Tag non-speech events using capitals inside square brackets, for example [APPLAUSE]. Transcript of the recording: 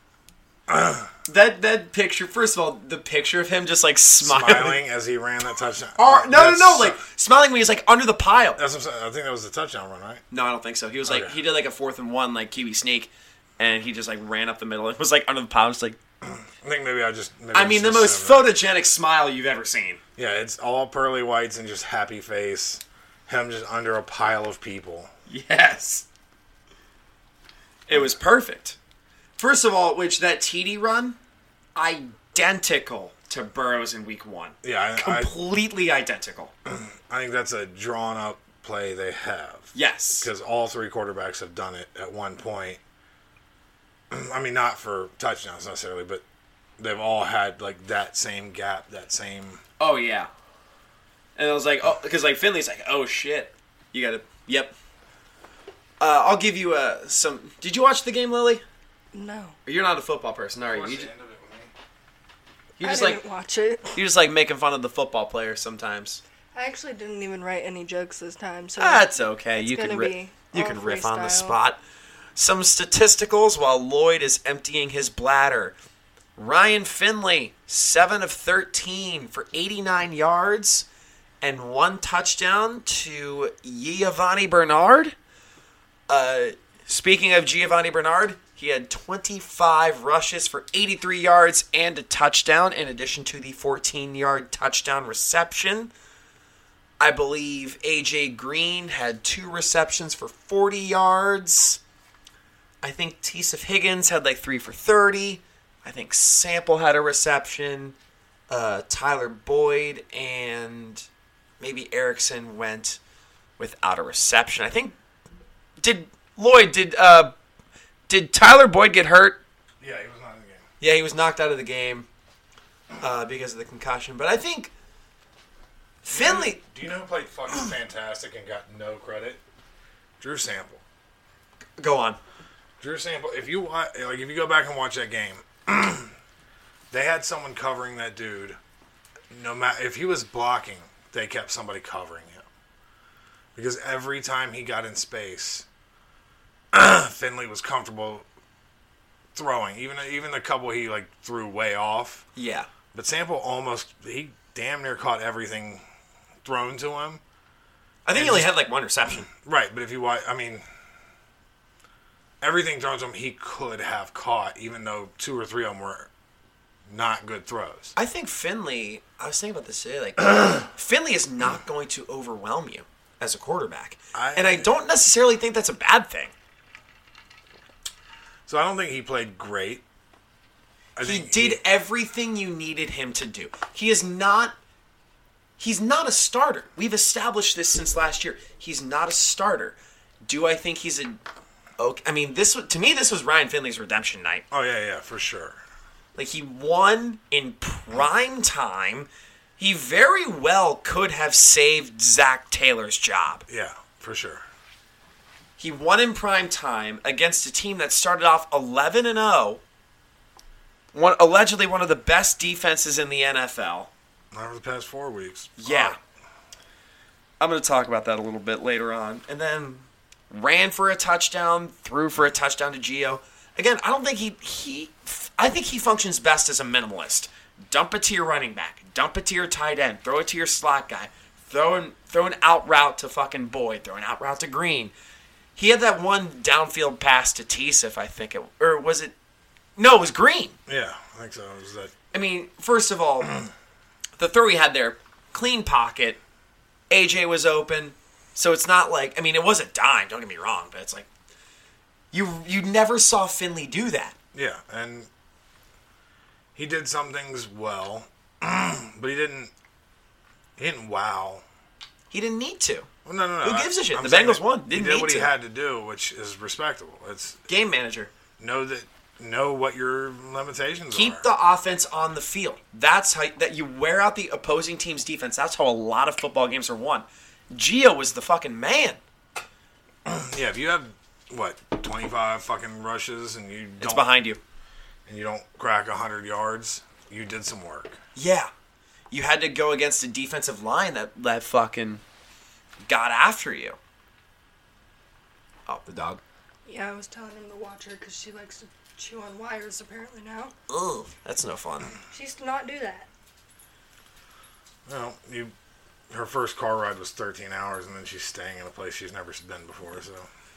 That that picture. First of all, the picture of him just like smiling. Smiling as he ran that touchdown. Or, Oh, no, no, That's no! so- Like smiling when he's like under the pile. that's what I'm saying. I think that was the touchdown run, right? No, I don't think so. He was like Okay. he did like a fourth and one like Kiwi Snake, and he just like ran up the middle and was like under the pile. Just like I think maybe I just. Maybe I it's mean, the just most cinema. photogenic smile you've ever seen. Yeah, it's all pearly whites and just happy face. Him just under a pile of people. Yes. It was perfect. First of all, which that TD run, identical to Burrows in week one. Yeah, I, I, Completely identical. I think that's a drawn up play they have. Yes. Because all three quarterbacks have done it at one point. [CLEARS THROAT] I mean, not for touchdowns necessarily, but they've all had like that same gap, that same. Oh, yeah. And I was like, oh, because like Finley's like, oh shit. You gotta, yep. Uh, I'll give you uh, some. Did you watch the game, Lily? No. You're not a football person, are you? You ju- you I just didn't like watch it. you just like making fun of the football players sometimes. I actually didn't even write any jokes this time, so That's okay. you gonna can ri- be you all can riff on the freestyle. spot. Some statisticals while Lloyd is emptying his bladder. Ryan Finley, 7 of 13 for 89 yards and one touchdown to Giovanni Bernard. Uh, speaking of Giovanni Bernard, he had 25 rushes for 83 yards and a touchdown, in addition to the 14 yard touchdown reception. I believe AJ Green had two receptions for 40 yards. I think Tisif Higgins had like three for 30. I think Sample had a reception. Uh, Tyler Boyd and maybe Erickson went without a reception. I think did Lloyd did uh did Tyler Boyd get hurt? Yeah, he was not in the game. Yeah, he was knocked out of the game uh, because of the concussion. But I think Finley. Do you know who played fucking fantastic and got no credit? Drew Sample. Go on. Drew Sample. If you wa like, if you go back and watch that game, [CLEARS THROAT] they had someone covering that dude. No matter if he was blocking, they kept somebody covering him because every time he got in space, [CLEARS THROAT] Finley was comfortable throwing. Even even the couple he like threw way off, Yeah. but Sample almost he damn near caught everything thrown to him. I think he only had like one reception. Right, but if you watch, I mean, everything thrown to him, he could have caught, even though two or three of them were not good throws. I think Finley. I was thinking about this today. Like [CLEARS THROAT] Finley is not going to overwhelm you as a quarterback, I- and I don't necessarily think that's a bad thing. So I don't think he played great. I He did everything you needed him to do. He is not. He's not a starter. We've established this since last year. He's not a starter. Do I think he's a? Okay, I mean, this was- to me, this was Ryan Finley's redemption night. Oh yeah, yeah, for sure. Like he won in prime time. He very well could have saved Zach Taylor's job. Yeah, for sure. He won in prime time against a team that started off 11 and 0, one, allegedly one of the best defenses in the NFL. Not over the past four weeks. Yeah. I'm going to talk about that a little bit later on. And then ran for a touchdown, threw for a touchdown to Geo. Again, I don't think he he I think he functions best as a minimalist. Dump it to your running back, dump it to your tight end, throw it to your slot guy, throw an throw an out route to fucking Boyd, throw an out route to Green. He had that one downfield pass to Tisif, I think it or was it No, it was Green. Yeah, I think so. It was that I mean, first of all, [CLEARS THROAT] the throw he had there, clean pocket. AJ was open, so it's not like I mean, it was a dime. Don't get me wrong, but it's like you you never saw Finley do that. Yeah, and he did some things well, [CLEARS THROAT] but he didn't. He didn't wow. He didn't need to. Well, no, no, no. Who gives a shit? The saying Bengals that won. he Didn't did need what he to. had to do, which is respectable. It's Game manager, know that know what your limitations are. keep the offense on the field. That's how that you wear out the opposing team's defense. That's how a lot of football games are won. Gio was the fucking man. yeah. If you have what twenty five fucking rushes and you don't It's behind you. and you don't crack hundred yards, you did some work. Yeah. You had to go against a defensive line that, that fucking got after you. Oh, the dog. Yeah, I was telling him to watch her because she likes to chew on wires apparently now. Ugh, that's no fun. She used to not do that. Well, you. Her first car ride was 13 hours, and then she's staying in a place she's never been before. So,